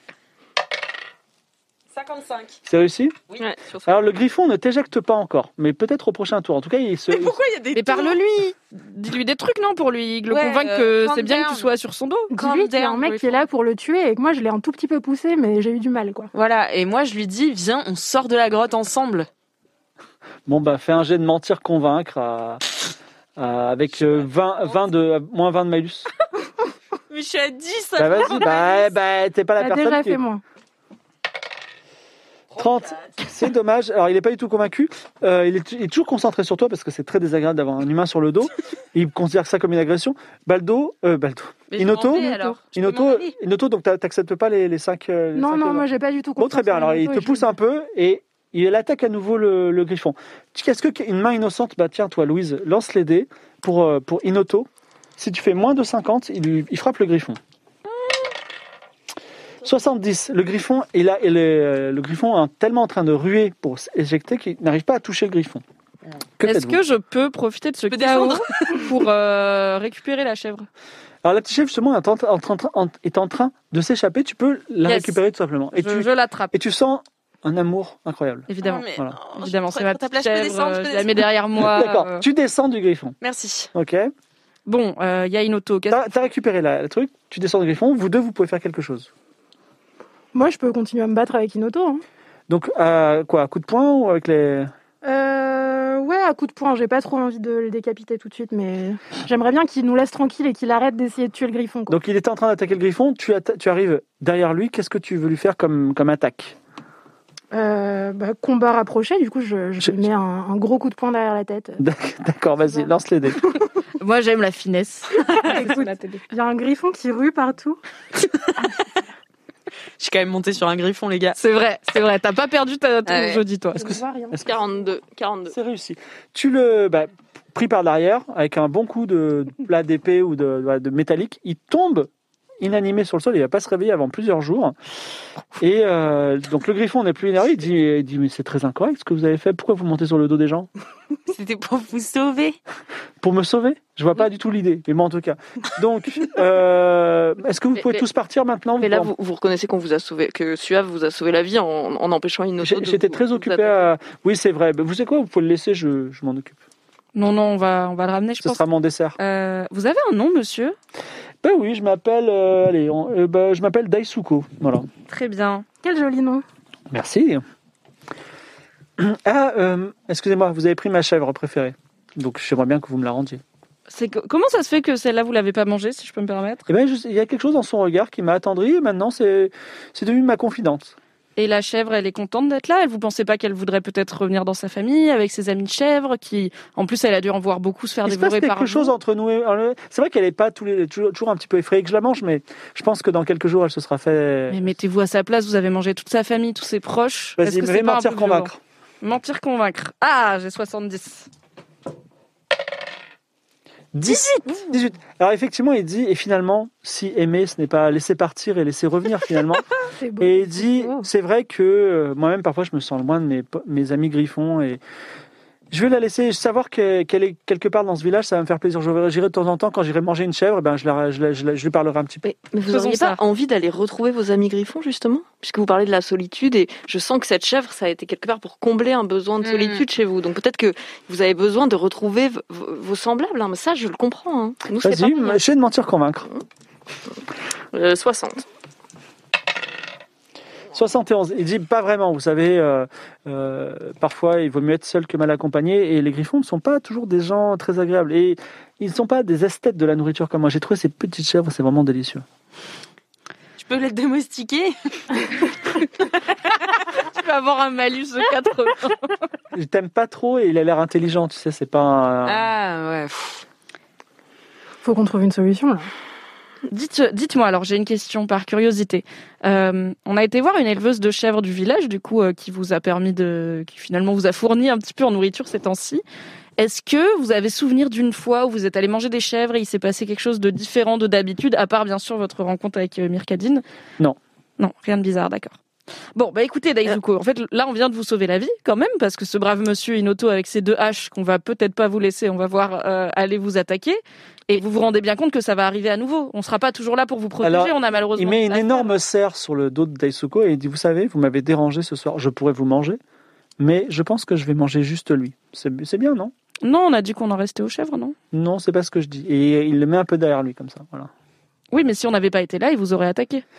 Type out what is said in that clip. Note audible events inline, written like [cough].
C'est réussi Oui. sur ce- Alors le griffon ne t'éjecte pas encore, mais peut-être au prochain tour. En tout cas, il se, Mais pourquoi il y a des. Mais parle-lui Dis-lui des trucs, non, pour lui le Ouais, convaincre que euh, calm c'est bien que down. tu sois sur son Oh, dos. Calm Dis-lui qu'il y a un down, mec qui est là pour le tuer et que moi, je l'ai un tout petit peu poussé, mais j'ai eu du mal, quoi. Voilà, et moi je lui dis, viens, on sort de la grotte ensemble. Bon, bah, fais un jet de mentir convaincre à- à- avec euh, 20, 20 de, moins 20 de malus. [laughs] Mais je suis à 10 Bah, vas-y, bah, bah, t'es pas la T'as personne déjà qui. fait moins. 30. C'est dommage. Alors, il est pas du tout convaincu. Euh, il, est, il est toujours concentré sur toi parce que c'est très désagréable d'avoir un humain sur le dos. Il considère ça comme une agression. Baldo, euh, Baldo. Inoto Inoto, Inoto, donc t'a- t'acceptes pas les, euh, les 5. Non, non, moi, j'ai pas du tout compris. Bon, très bien. Alors, il te pousse un peu et il attaque à nouveau le, le griffon. Qu'est-ce que une main innocente Bah, tiens, toi, Louise, lance les dés pour, euh, pour Inoto. Si tu fais moins de 50, il, il frappe le griffon. 70. Le griffon, il a, il est, euh, le griffon est tellement en train de ruer pour s'éjecter qu'il n'arrive pas à toucher le griffon. Que Est-ce faites-vous que je peux profiter de ce peux chaos descendre pour euh, récupérer la chèvre Alors, la petite chèvre, justement, est en, train- en train- en- est en train de s'échapper. Tu peux la Yes. récupérer tout simplement. Et, Je, tu, je l'attrape, et tu sens un amour incroyable. évidemment. Voilà. Évidemment, c'est ma petite Ah, Oh, Je peux chèvre, descendre, je euh, je peux la descendre. mets derrière moi. D'accord. euh. Tu descends du griffon. Merci. Ok. Bon, il y a une auto. qu'est-ce- T'as t'as récupéré la, le truc, tu descends du griffon, vous deux, vous pouvez faire quelque chose. Moi, je peux continuer à me battre avec Inoto. hein. Donc, euh, quoi, à coup de poing ou avec les... Euh, ouais, à coup de poing, j'ai pas trop envie de le décapiter tout de suite, mais j'aimerais bien qu'il nous laisse tranquille et qu'il arrête d'essayer de tuer le griffon. Quoi. Donc, il était en train d'attaquer le griffon, tu, atta- tu arrives derrière lui, qu'est-ce que tu veux lui faire comme, comme attaque Euh, bah, combat rapproché, du coup, je, je Je- lui mets un, un gros coup de poing derrière [laughs] la tête. D'ac- D'accord, vas-y, lance les dés. Moi, j'aime la finesse. Il y a un griffon qui rue partout. Je suis quand même monté sur un griffon, les gars. C'est vrai, c'est vrai. T'as pas perdu ta, ton Ah ouais. jeudi, toi. Est-ce que Je vois rien. est-ce que 42. 42. c'est réussi Tu le... bah, pris par l'arrière, avec un bon coup de de plat d'épée ou de, bah, de- de métallique, il tombe inanimé sur le sol, il va pas se réveiller avant plusieurs jours. Et euh, donc le griffon n'est plus énervé, il dit, il dit mais c'est très incorrect ce que vous avez fait, pourquoi vous montez sur le dos des gens C'était pour vous sauver. Pour me sauver Je vois pas du tout l'idée, mais moi en tout cas. Donc, euh, est-ce que vous Mais- pouvez mais- tous partir maintenant Mais là, Bon, vous, vous reconnaissez qu'on vous a sauvé, que Suave vous a sauvé la vie en, en empêchant une auto. Bah, j'ai- J'étais très occupé à... Oui, c'est vrai. Mais Vous savez quoi Vous pouvez le laisser, je, je m'en occupe. Non, non, on va, on va le ramener, je Ce pense. sera mon dessert. Euh, vous avez un nom, monsieur Ben oui, je m'appelle. euh, allez, on- euh, ben, je m'appelle Daisuko. Voilà. Très bien. Quel joli nom. Merci. Ah, euh, excusez-moi, vous avez pris ma chèvre préférée. Donc j'aimerais bien que vous me la rendiez. C'est que- comment ça se fait que celle-là vous l'avez pas mangée, si je peux me permettre Eh ben, je- il y a quelque chose dans son regard qui m'a attendri et maintenant c'est c'est devenu ma confidente. Et la chèvre, elle est contente d'être là. Elle vous pensez pas qu'elle voudrait peut-être revenir dans sa famille avec ses amis de chèvre, qui, en plus, elle a dû en voir beaucoup se faire Il se passe dévorer par quelque un chose loup. entre nous. et- C'est vrai qu'elle est pas tous les, toujours, toujours un petit peu effrayée que je la mange, mais je pense que dans quelques jours elle se sera fait. Mais mettez-vous à sa place. Vous avez mangé toute sa famille, tous ses proches. Est-ce Vas-y, que mais c'est pas un mentir, peu violent convaincre. Mentir, convaincre. Ah, j'ai 70. 18 18 Alors effectivement, il dit, et finalement, si aimer, ce n'est pas laisser partir et laisser revenir finalement. Bah, C'est beau. et il dit, beau. c'est vrai que euh, moi-même, parfois, je me sens loin de mes, po- mes amis griffons et je vais la laisser savoir que- qu'elle est quelque part dans ce village, ça va me faire plaisir. Je verrai- J'irai de temps en temps, quand j'irai manger une chèvre, eh ben, je, la- je la- je la- je lui parlerai un petit peu. Mais, mais vous Faisons n'auriez ça. pas envie d'aller retrouver vos amis griffons, justement Puisque vous parlez de la solitude, et je sens que cette chèvre, ça a été quelque part pour combler un besoin de Mm. Mhm. solitude chez vous. Donc peut-être que vous avez besoin de retrouver v- v- vos semblables. hein. Mais ça, je le comprends. hein. Nous, c'est Vas-y, pareil, hein. je vais de mentir convaincre. Euh, 60. 71. Il dit pas vraiment, vous savez, euh, euh, parfois il vaut mieux être seul que mal accompagné et les griffons ne sont pas toujours des gens très agréables et ils ne sont pas des esthètes de la nourriture comme moi. J'ai trouvé ces petites chèvres, c'est vraiment délicieux. Je peux [laughs] la domestiquer Tu peux avoir un malus de 80. Je t'aime pas trop et il a l'air intelligent, tu sais, c'est pas un- Ah ouais. pff. Faut qu'on trouve une solution là. Dites, dites-moi alors, j'ai une question par curiosité. Euh, on a été voir une éleveuse de chèvres du village, du coup, euh, qui vous a permis de, qui finalement vous a fourni un petit peu en nourriture ces temps-ci. Est-ce que vous avez souvenir d'une fois où vous êtes allé manger des chèvres et il s'est passé quelque chose de différent de d'habitude, à part bien sûr votre rencontre avec euh, Myrkadine Non. Non, rien de bizarre, d'accord. Bon, bah écoutez, Daizuko, en fait, là, on vient de vous sauver la vie quand même, parce que ce brave monsieur Inoto avec ses deux haches qu'on va peut-être pas vous laisser, on va voir euh, aller vous attaquer. Et vous vous rendez bien compte que ça va arriver à nouveau. On sera pas toujours là pour vous protéger, Alors, on a malheureusement. Il met une Ah, énorme serre sur le dos de Daisuko et il dit Vous savez, vous m'avez dérangé ce soir, je pourrais vous manger, mais je pense que je vais manger juste lui. C'est c'est bien, non Non, on a dit qu'on en restait aux chèvres, non Non, c'est pas ce que je dis. Et il le met un peu derrière lui, comme ça. Voilà. Oui, mais si on n'avait pas été là, il vous aurait attaqué. De